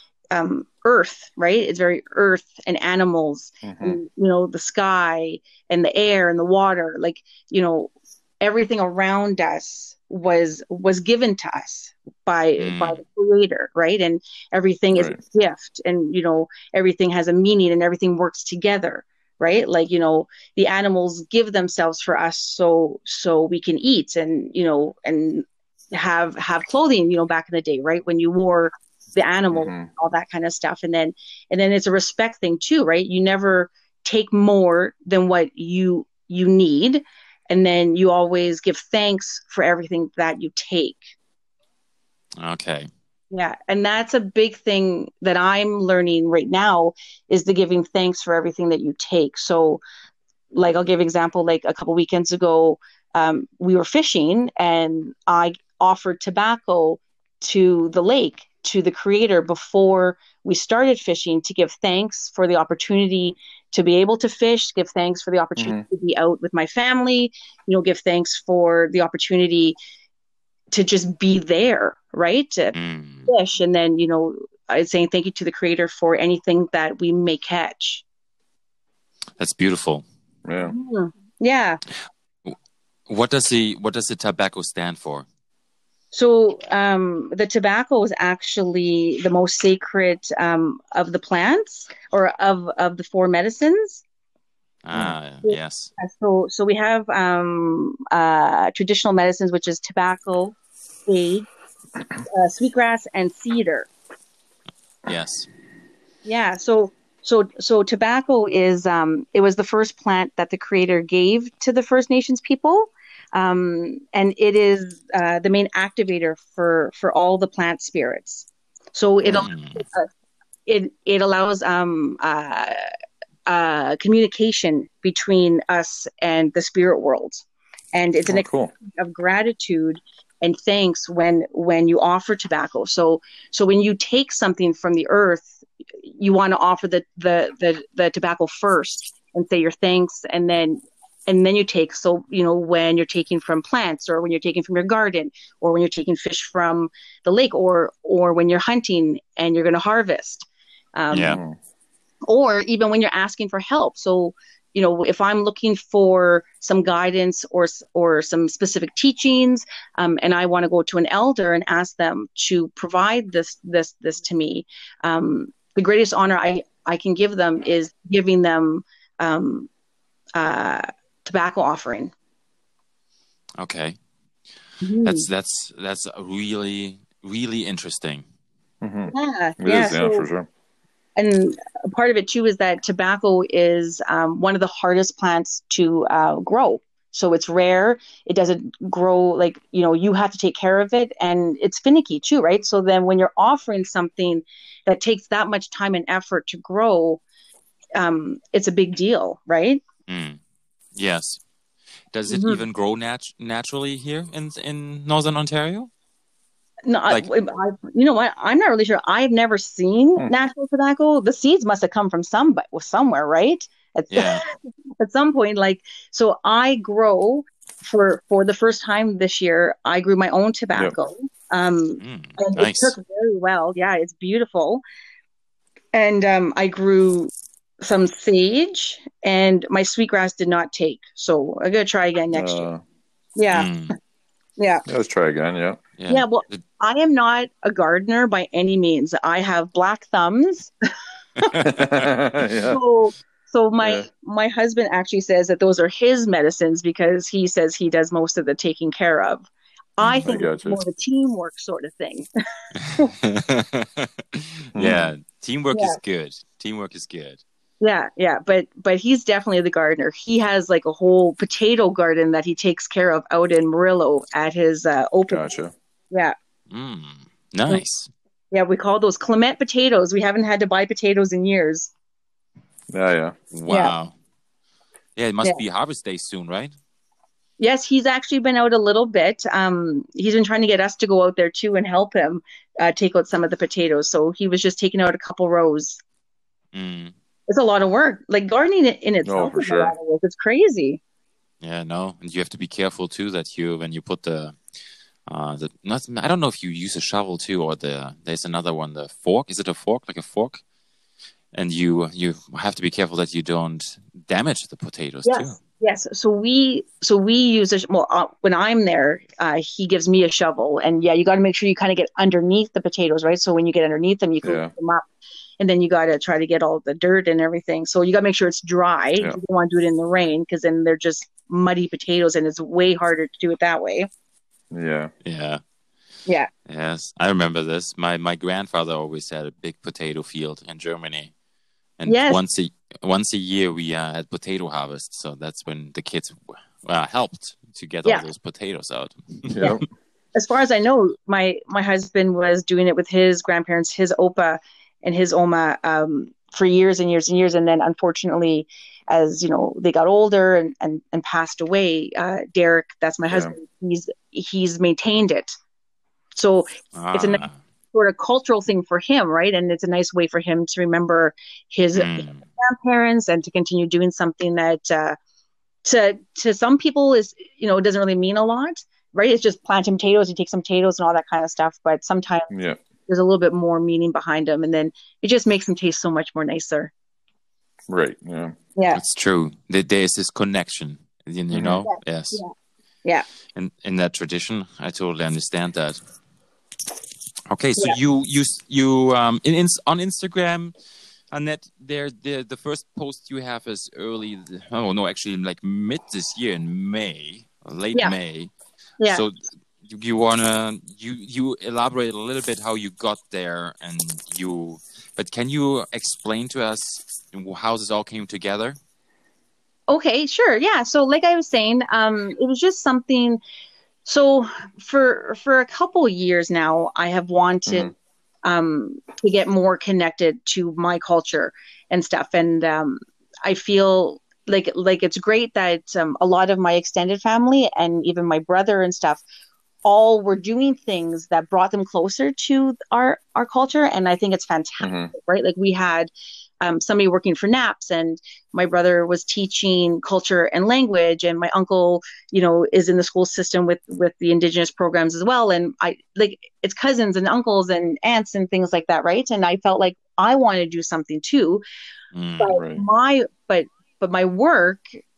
um, earth, right? It's very earth and animals, Mhm. and, you know, the sky and the air and the water. Like, you know, everything around us was was given to us by Mm. by the creator right? And everything is a gift and you know everything has a meaning and everything works together right? Like you know the animals give themselves for us so so we can eat and you know and have have clothing you know back in the day right? When you wore the animal Mhm. all that kind of stuff. And then and then it's a respect thing too right? You never take more than what you you need and then you always give thanks for everything that you take. Okay. yeah. And that's a big thing that i'm learning right now is the giving thanks for everything that you take. So like i'll give example like a couple weekends ago um, we were fishing and i offered tobacco to the lake to the creator before we started fishing to give thanks for the opportunity to be able to fish give thanks for the opportunity to be out with my family you know give thanks for the opportunity to just be there right to Mm. fish and then you know i saying thank you to the creator for anything that we may catch That's beautiful. Yeah. yeah What does the what does the tobacco stand for? So um, the tobacco is actually the most sacred um, of the plants or of of the four medicines Ah, yes. So so we have um, uh, traditional medicines which is tobacco sage uh, sweetgrass and cedar Yes. Yeah, so so so tobacco is um it was the first plant that the creator gave to the First Nations people. Um and it is uh, the main activator for for all the plant spirits. So it Mm. it it allows um uh uh communication between us and the spirit world. And it's an Oh, cool. of gratitude and thanks when when you offer tobacco so so when you take something from the earth you want to offer the the the, the tobacco first and say your thanks and then and then you take so you know when you're taking from plants or when you're taking from your garden or when you're taking fish from the lake or or when you're hunting and you're going to harvest um, Yeah. Or even when you're asking for help. So, you know, if I'm looking for some guidance or or some specific teachings, um, and I want to go to an elder and ask them to provide this this this to me, um, the greatest honor I I can give them is giving them um, uh, tobacco offering. Okay. That's that's that's really really interesting. Mhm. yeah, It yeah. is, yeah, for sure. and part of it too is that tobacco is um, one of the hardest plants to uh, grow. So it's rare. It doesn't grow like you know you have to take care of it, and it's finicky too, right? So then when you're offering something that takes that much time and effort to grow, um, it's a big deal, right? Mm. Yes. Does it Mhm. even grow nat- naturally here in in Northern Ontario? No, I- Like- I, you know what? I'm not really sure. I've never seen Hmm. natural tobacco. The seeds must have come from some somewhere, right? At, Yeah. at some point, like so, I grow for for the first time this year. I grew my own tobacco. Um, Mm. and Nice. it took very well. Yeah, it's beautiful. And um, I grew some sage, and my sweetgrass did not take. So I'm gonna try again next year. Uh, Yeah, Mm. yeah. yeah, let's try again. Yeah. Yeah. Yeah, well, I am not a gardener by any means. I have black thumbs. yeah. So, so my Yeah. my husband actually says that those are his medicines because he says he does most of the taking care of. I I think it's more of a teamwork sort of thing. yeah. Teamwork is good. Teamwork is good. Yeah, yeah, but but he's definitely the gardener. He has like a whole potato garden that he takes care of out in Murillo at his uh, open. Gotcha. Yeah, Mm. Nice. yeah, we call those Klement potatoes. We haven't had to buy potatoes in years. Yeah, yeah. Wow. Yeah, it must Yeah. be harvest day soon, right? Yes, he's actually been out a little bit. Um, he's been trying to get us to go out there too and help him uh, take out some of the potatoes. So he was just taking out a couple rows. Mm. It's a lot of work. Like gardening in- in itself for is sure. a lot of work. It's crazy. Yeah, no, and you have to be careful too that you when you put the Uh, the, not, I don't know if you use a shovel too, or the there's another one, the fork. Is it a fork, like a fork? And you you have to be careful that you don't damage the potatoes yes. too. Yes. So we so we use a well uh, when I'm there, uh, he gives me a shovel, and yeah, you got to make sure you kind of get underneath the potatoes, right? So when you get underneath them, you can Yeah. lift them up, and then you got to try to get all the dirt and everything. So you got to make sure it's dry. Yeah. You don't want to do it in the rain because then they're just muddy potatoes, and it's way harder to do it that way. Yeah. Yeah. Yeah. Yes, I remember this. My my grandfather always had a big potato field in Germany, and Yes. once a once a year we uh, had potato harvest. So that's when the kids uh, helped to get Yeah. all those potatoes out. Yep. As far as I know, my my husband was doing it with his grandparents, his opa and his oma, um, for years and years and years, and then unfortunately, as you know, they got older and and, and passed away. Uh, Derek, that's my Yeah. husband. He's he's maintained it. So It's a Ah, sort of cultural thing for him, right? And it's a nice way for him to remember his mm, grandparents and to continue doing something that uh, to to some people is you know doesn't really mean a lot, right? It's just planting potatoes, you take some potatoes and all that kind of stuff. But sometimes Yeah. There's a little bit more meaning behind them, and then it just makes them taste so much more nicer. Right. Yeah. Yeah, it's true. There's this connection, you, you know. Yes. Yeah. Yeah. In in that tradition, I totally understand that. Okay, so Yeah. you you you um in, in on Instagram, Annette, there the the first post you have is early. Oh no, actually like mid this year in May, late Yeah. May. yeah. So you, wanna you you elaborate a little bit how you got there and you, but can you explain to us how this all came together? Okay, sure. Yeah. So like I was saying, um, it was just something so for for a couple years now, I have wanted um to get more connected to my culture and stuff. And um I feel like like it's great that um, a lot of my extended family and even my brother and stuff all were doing things that brought them closer to our our culture and I think it's fantastic Mhm. right? Like we had um, somebody working for NAPS, and my brother was teaching culture and language, and my uncle, you know, is in the school system with with the indigenous programs as well. And I like it's cousins and uncles and aunts and things like that, right? And I felt like I wanted to do something too, Mm, but Right. my but but my work,